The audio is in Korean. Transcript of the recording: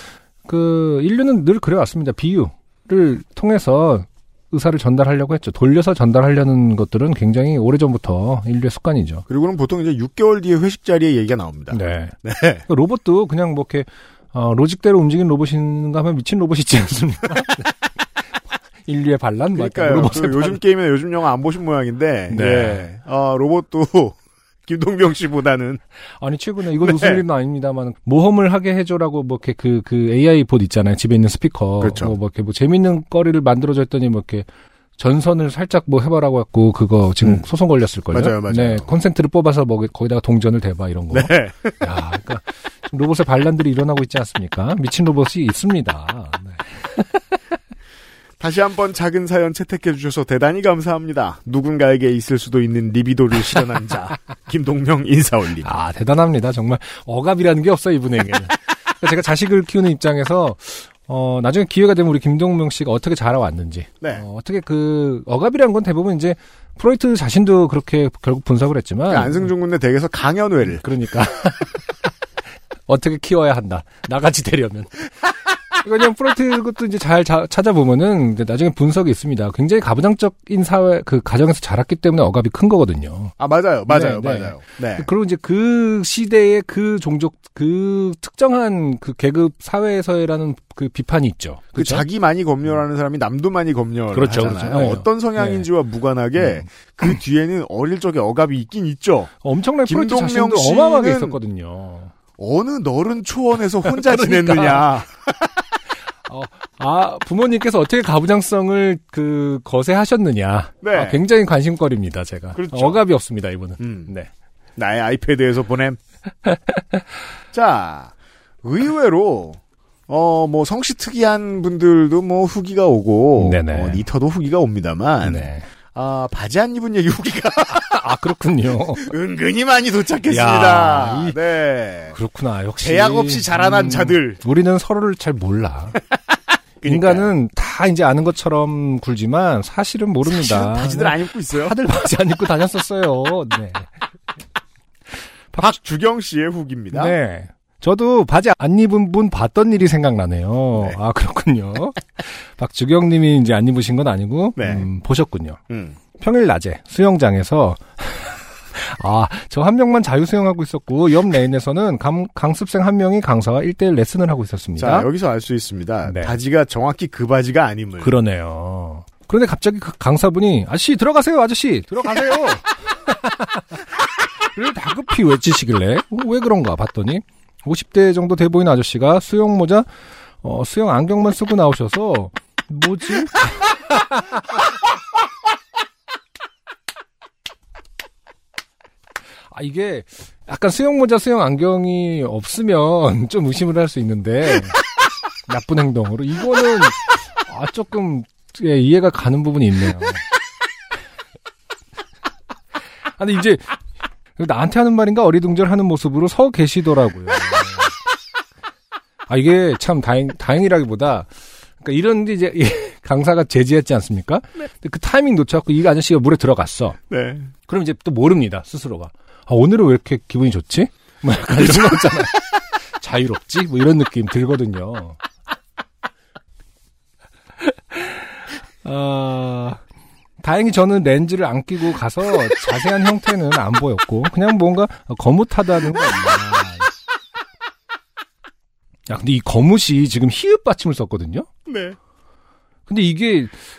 그 인류는 늘 그래왔습니다. 비유를 통해서 의사를 전달하려고 했죠. 돌려서 전달하려는 것들은 굉장히 오래 전부터 인류의 습관이죠. 그리고는 보통 이제 6개월 뒤에 회식 자리에 얘기가 나옵니다. 네. 그러니까 로봇도 그냥 뭐 이렇게 어, 로직대로 움직이는 로봇인가 하면 미친 로봇이 있지 않습니까? 인류의 반란, 뭐 약간 그러니까요. 로봇의 그 요즘 게임이나 요즘 영화 안 보신 모양인데 네. 예. 아, 로봇도 김동병 씨보다는 아니 최근에 네. 이건 웃을 일은 아닙니다만 모험을 하게 해줘라고 뭐 이렇게 그, 그 AI 봇 있잖아요 집에 있는 스피커 그렇죠. 뭐, 뭐 이렇게 뭐 재밌는 거리를 만들어줬더니 뭐 이렇게 전선을 살짝 뭐 해봐라고 했고 그거 지금 음. 소송 걸렸을 거예요. 맞아요, 맞아요. 네, 콘센트를 뽑아서 뭐 거기다가 동전을 대봐 이런 거. 네. 야, 그러니까 지금 로봇의 반란들이 일어나고 있지 않습니까? 미친 로봇이 있습니다. 네. 다시 한번 작은 사연 채택해 주셔서 대단히 감사합니다. 누군가에게 있을 수도 있는 리비도를 실현한 자 김동명 인사 올림. 아 대단합니다. 정말 억압이라는 게 없어 요 이분에게는. 그러니까 제가 자식을 키우는 입장에서 어 나중에 기회가 되면 우리 김동명 씨가 어떻게 자라왔는지 네. 어, 어떻게 그 억압이라는 건 대부분 이제 프로이트 자신도 그렇게 결국 분석을 했지만 네, 그 안승준 군대 댁에서 강연회를 그러니까 어떻게 키워야 한다 나같이 되려면 이거 그냥 프로이트 것도 이제 잘 자- 찾아보면은 이제 나중에 분석이 있습니다. 굉장히 가부장적인 사회 그 가정에서 자랐기 때문에 억압이 큰 거거든요. 아 맞아요 맞아요 네, 맞아요 네. 그리고 이제 그 시대의 그 종족 그 특정한 그 계급 사회에서라는 그 비판이 있죠. 그 그렇죠? 자기 많이 검열하는 사람이 남도 많이 검열을 그렇죠, 하잖아요. 그렇죠. 네. 어떤 성향인지와 무관하게 음. 그 뒤에는 어릴 적에 억압이 있긴 있죠. 엄청난 프로젝트 김동명 자신도 씨는- 어마어마하게 있었거든요. 어느 너른 초원에서 혼자 그러니까. 지냈느냐. 어, 아, 부모님께서 어떻게 가부장성을 그 거세하셨느냐. 네. 아, 굉장히 관심거리입니다, 제가. 그렇죠. 억압이 없습니다, 이분은. 음. 네. 나의 아이패드에서 보냄. 자, 의외로 어 뭐 성씨 특이한 분들도 뭐 후기가 오고 네네. 어, 니터도 후기가 옵니다만 네. 아 바지 안 입은 얘기 후기가 아, 그렇군요. 은근히 많이 도착했습니다. 야, 이- 네. 그렇구나, 역시. 음. 제약 없이 자라난 자들. 우리는 서로를 잘 몰라. 그러니까요. 인간은 다 이제 아는 것처럼 굴지만 사실은 모릅니다. 사실은 바지들 안 입고 있어요. 다들 바지 안 입고 다녔었어요. 네. 아, 박주경 씨의 후기입니다. 네. 저도 바지 안 입은 분 봤던 일이 생각나네요. 네. 아, 그렇군요. 박주경 님이 이제 안 입으신 건 아니고, 네. 음, 보셨군요. 음. 평일 낮에 수영장에서, 아, 저 한 명만 자유수영하고 있었고, 옆 레인에서는 강, 강습생 한 명이 강사와 1대1 레슨을 하고 있었습니다. 자 여기서 알 수 있습니다. 네. 바지가 정확히 그 바지가 아님을. 그러네요. 그런데 갑자기 그 강사분이, 아저씨, 들어가세요, 아저씨! 들어가세요. 를 다급히 외치시길래 어, 왜 그런가 봤더니 50대 정도 돼 보이는 아저씨가 수영 모자 어, 수영 안경만 쓰고 나오셔서 뭐지? 아 이게 약간 수영 모자 수영 안경이 없으면 좀 의심을 할 수 있는데 나쁜 행동으로 이거는 아 조금 예, 이해가 가는 부분이 있네요. 아니 이제 나한테 하는 말인가 어리둥절하는 모습으로 서 계시더라고요. 아 이게 참 다행 다행이라기보다 그러니까 이런 데 이제 이 강사가 제지했지 않습니까? 근데 그 타이밍 놓쳐갖고 이 아저씨가 물에 들어갔어. 네. 그럼 이제 또 모릅니다 스스로가. 아 오늘은 왜 이렇게 기분이 좋지? 뭐 약간 이런 거 있잖아요. 자유롭지? 뭐 이런 느낌 들거든요. 아, 다행히 저는 렌즈를 안 끼고 가서 자세한 형태는 안 보였고 그냥 뭔가 거뭇하다는 거 있나. 야, 근데 이 거뭇이 지금 히읗 받침을 썼거든요. 네. 근데 이게